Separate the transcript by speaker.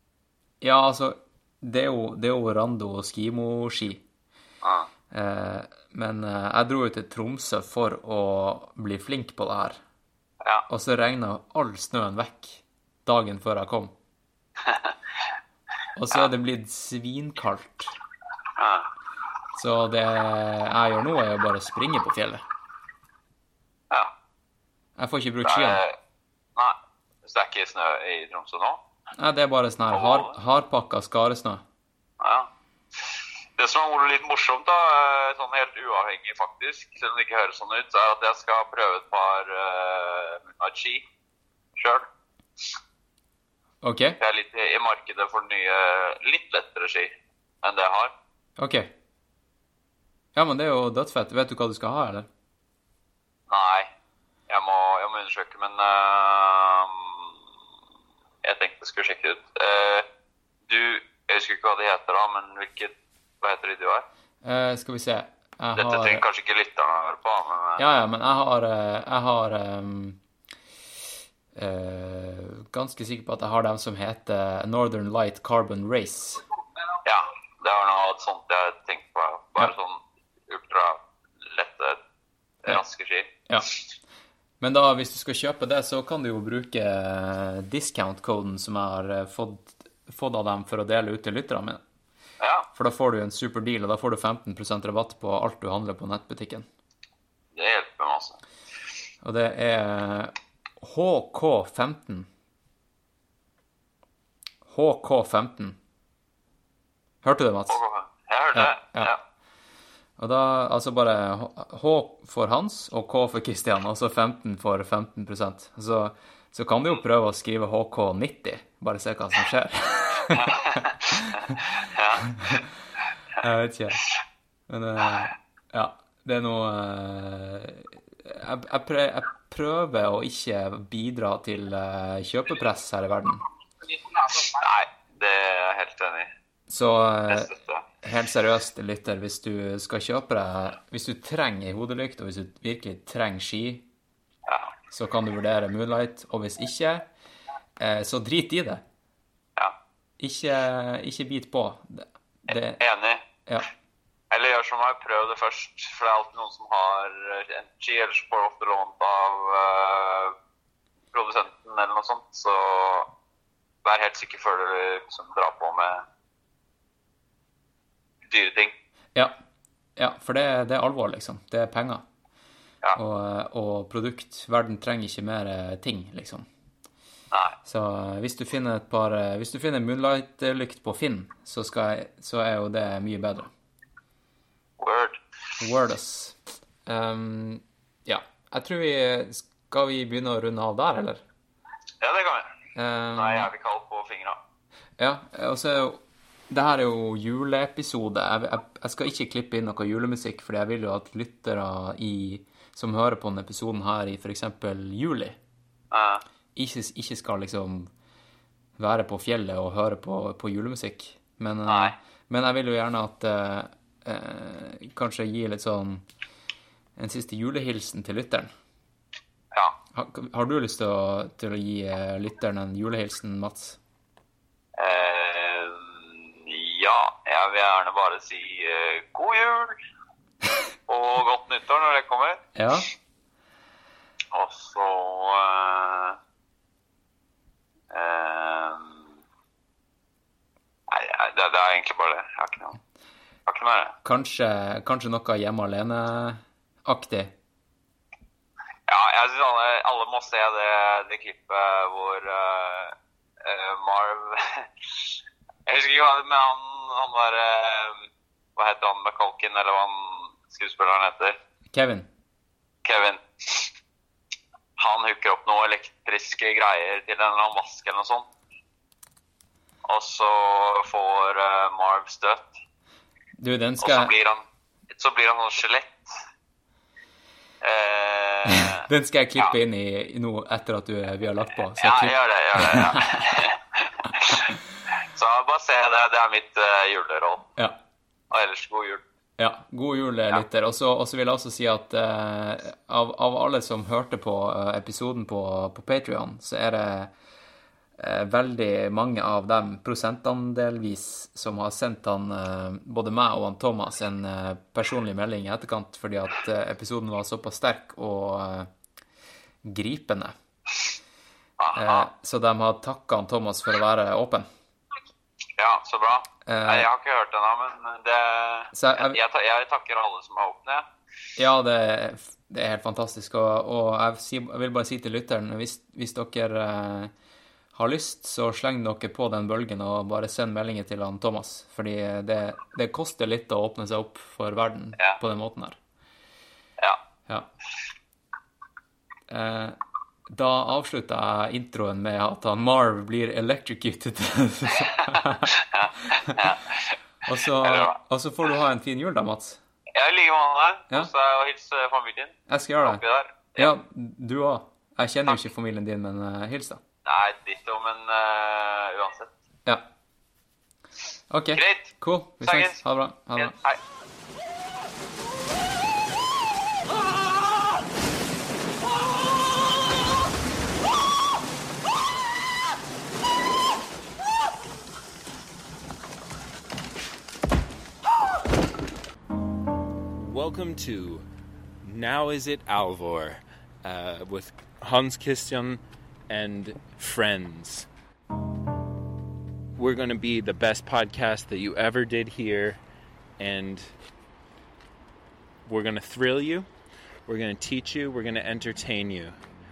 Speaker 1: Ja, altså, det er jo, det er jo Rando og skimoski.
Speaker 2: Ja.
Speaker 1: Eh, men jeg dro jo til Tromsø for å bli flink på det her.
Speaker 2: Ja.
Speaker 1: Og så regna all snøen vekk dagen før jeg kom. Og så er det blitt svinkaldt. Så det jeg gjør nå, er jo bare å springe på fjellet.
Speaker 2: ja.
Speaker 1: Jeg får ikke brukt skiene.
Speaker 2: nei, så det er ikke snø i Tromsø nå?
Speaker 1: Nei, det er bare sånn her hard, hardpakka skaresnø.
Speaker 2: Ja. Det som er litt morsomt, da, eh, sånn helt uavhengig faktisk, selv om det ikke høres sånn ut, er at jeg skal prøve et par uh, Moonlight ski sjøl.
Speaker 1: OK?
Speaker 2: Jeg er litt i, markedet for nye, litt lettere ski enn det jeg har.
Speaker 1: OK. Ja, men det er jo dødsfett. Vet du hva du skal ha, eller?
Speaker 2: Nei, jeg må, jeg må undersøke, men uh, jeg tenkte jeg skulle sjekke ut. Uh, du, jeg husker ikke hva det heter da, men hvilket, hva heter de du har?
Speaker 1: Uh, skal vi se. Jeg
Speaker 2: Dette
Speaker 1: har
Speaker 2: trenger kanskje ikke lytterne å høre på, men eh,
Speaker 1: Ja, ja, men jeg har eh, Jeg har um, uh, Ganske sikker på at jeg har dem som heter Northern Light Carbon Race.
Speaker 2: ja, det var noe sånt jeg tenkte på. Bare
Speaker 1: Ja.
Speaker 2: sånn ultra lette,
Speaker 1: Ja.
Speaker 2: raske ski.
Speaker 1: Ja. Men da, hvis du skal kjøpe det, så kan du jo bruke eh, discount-koden som jeg har eh, fått, fått av dem for å dele ut til lytterne mine.
Speaker 2: Ja,
Speaker 1: For da får du en super deal, og da får du 15% rabatt på alt du handler på nettbutikken.
Speaker 2: det hjelper masse.
Speaker 1: Og det er HK15. HK15. Hørte du det, Mats?
Speaker 2: Jeg hørte det.
Speaker 1: ja.
Speaker 2: Ja.
Speaker 1: Og da altså bare H- for Hans og K for Kristian, og så 15 for 15% så, så kan du jo prøve å skrive HK90, bare se hva som skjer. jeg vet ikke. Men eh, ja, det er noe eh, jeg, jeg, prø, jeg prøver å ikke bidra til eh, kjøpepress her i verden.
Speaker 2: Nei, det er jeg helt enig i.
Speaker 1: Så helt seriøst, lytter, hvis du skal kjøpe deg Hvis du trenger hodelykt, og hvis du virkelig trenger ski,
Speaker 2: Ja.
Speaker 1: så kan du vurdere Moonlight. Og hvis ikke, så drit i det.
Speaker 2: ja.
Speaker 1: Ikke, ikke bit på. Det,
Speaker 2: Enig.
Speaker 1: Ja.
Speaker 2: Eller gjør som meg, prøv det først. For det er alltid noen som har eh, en chi, som får du ofte lånt av uh, produsenten eller noe sånt. Så vær helt sikker før du liksom drar på med dyre ting.
Speaker 1: Ja, ja for det, det er alvor, liksom. Det er penger.
Speaker 2: Ja.
Speaker 1: Og, og produkt. Verden trenger ikke mer eh, ting, liksom.
Speaker 2: Nei.
Speaker 1: Så eh, hvis du finner et par eh, Hvis du finner Moonlight-lykt på Finn, så, jeg, så er jo det mye bedre.
Speaker 2: Word.
Speaker 1: Wordus. Um, ja. Jeg tror vi Skal vi begynne å runde av der, eller?
Speaker 2: Ja, det kan vi.
Speaker 1: Um,
Speaker 2: Nei, jeg blir kald på fingra.
Speaker 1: Ja, og så er jo Det her er jo juleepisode. Jeg, jeg, jeg skal ikke klippe inn noe julemusikk, fordi jeg vil jo at lyttere i, som hører på denne episoden her i f.eks. juli,
Speaker 2: Eh,
Speaker 1: ikke, ikke skal liksom være på fjellet og høre på, på julemusikk. Men, eh, men jeg vil jo gjerne at eh, eh, Kanskje gi litt sånn en siste julehilsen til lytteren.
Speaker 2: ja.
Speaker 1: Har, har du lyst til å, til å gi eh, lytteren en julehilsen, Mats?
Speaker 2: Eh, ja, jeg vil gjerne bare si eh, god jul og godt nyttår når det kommer.
Speaker 1: Ja?
Speaker 2: Og så eh, Nei, det, det er egentlig bare det. Jeg har ikke noe, har ikke mer.
Speaker 1: Kanskje, kanskje noe hjemme alene-aktig?
Speaker 2: Ja, jeg syns alle, alle må se det, det klippet hvor uh, uh, Marv Jeg husker ikke hva men han, han var uh, Hva heter han McCulkin, eller hva han skuespilleren heter?
Speaker 1: Kevin?
Speaker 2: Kevin. Han hooker opp noen elektriske greier til en eller annen vask eller noe sånt. Og så får uh, Marv støt.
Speaker 1: Du, den
Speaker 2: Og så blir han så blir han noe skjelett. Uh,
Speaker 1: den skal jeg klippe
Speaker 2: Ja.
Speaker 1: inn i, i nå etter at du, vi har lagt på. Så
Speaker 2: Ja,
Speaker 1: klipp-
Speaker 2: gjør det. gjør det, ja. Så bare se det. Det er mitt uh, juleråd.
Speaker 1: ja.
Speaker 2: Og ellers god jul.
Speaker 1: Ja, god jul, eh, lytter. Og så vil jeg også si at uh, av, av alle som hørte på uh, episoden på, på Patrion, så er det uh, veldig mange av dem, prosentandelvis, som har sendt han, både meg og han Thomas en personlig melding i etterkant fordi at episoden var såpass sterk og gripende. Så de har takka Thomas for å være åpen.
Speaker 2: Ja, så bra.
Speaker 1: Eh,
Speaker 2: Nei, jeg har ikke hørt ennå, men det,
Speaker 1: Så jeg-
Speaker 2: jeg, jeg takker alle som har åpnet.
Speaker 1: Ja, det, det er helt fantastisk. Og, og jeg, jeg vil bare si til lytteren, hvis, hvis dere eh, har lyst, så sleng dere på den bølgen og bare send meldinger til han Thomas. Fordi det, det koster litt å åpne seg opp for verden
Speaker 2: Ja.
Speaker 1: på den måten her.
Speaker 2: Ja.
Speaker 1: Ja. Eh, da avslutter jeg introen med at han Marv blir electrocuted. og, så, og så får du ha en fin jul da, Mats.
Speaker 2: Ja, i like måte.
Speaker 1: Ja.
Speaker 2: Deg og hils familien
Speaker 1: Jeg skal gjøre det. Ja, du òg. Jeg kjenner jo ikke familien din, men uh, hils, da.
Speaker 2: Nei, ditto, men uh, uansett.
Speaker 1: Ja. OK.
Speaker 2: Greit.
Speaker 1: Cool. Vi
Speaker 2: snakkes.
Speaker 1: Ha det bra. Ha det bra.
Speaker 2: Hei.
Speaker 3: Welcome to Now Is It Alvor uh, with Hans Christian and friends. We're going to be the best podcast that you ever did here, and we're going to thrill you. We're going to teach you. We're going to entertain you.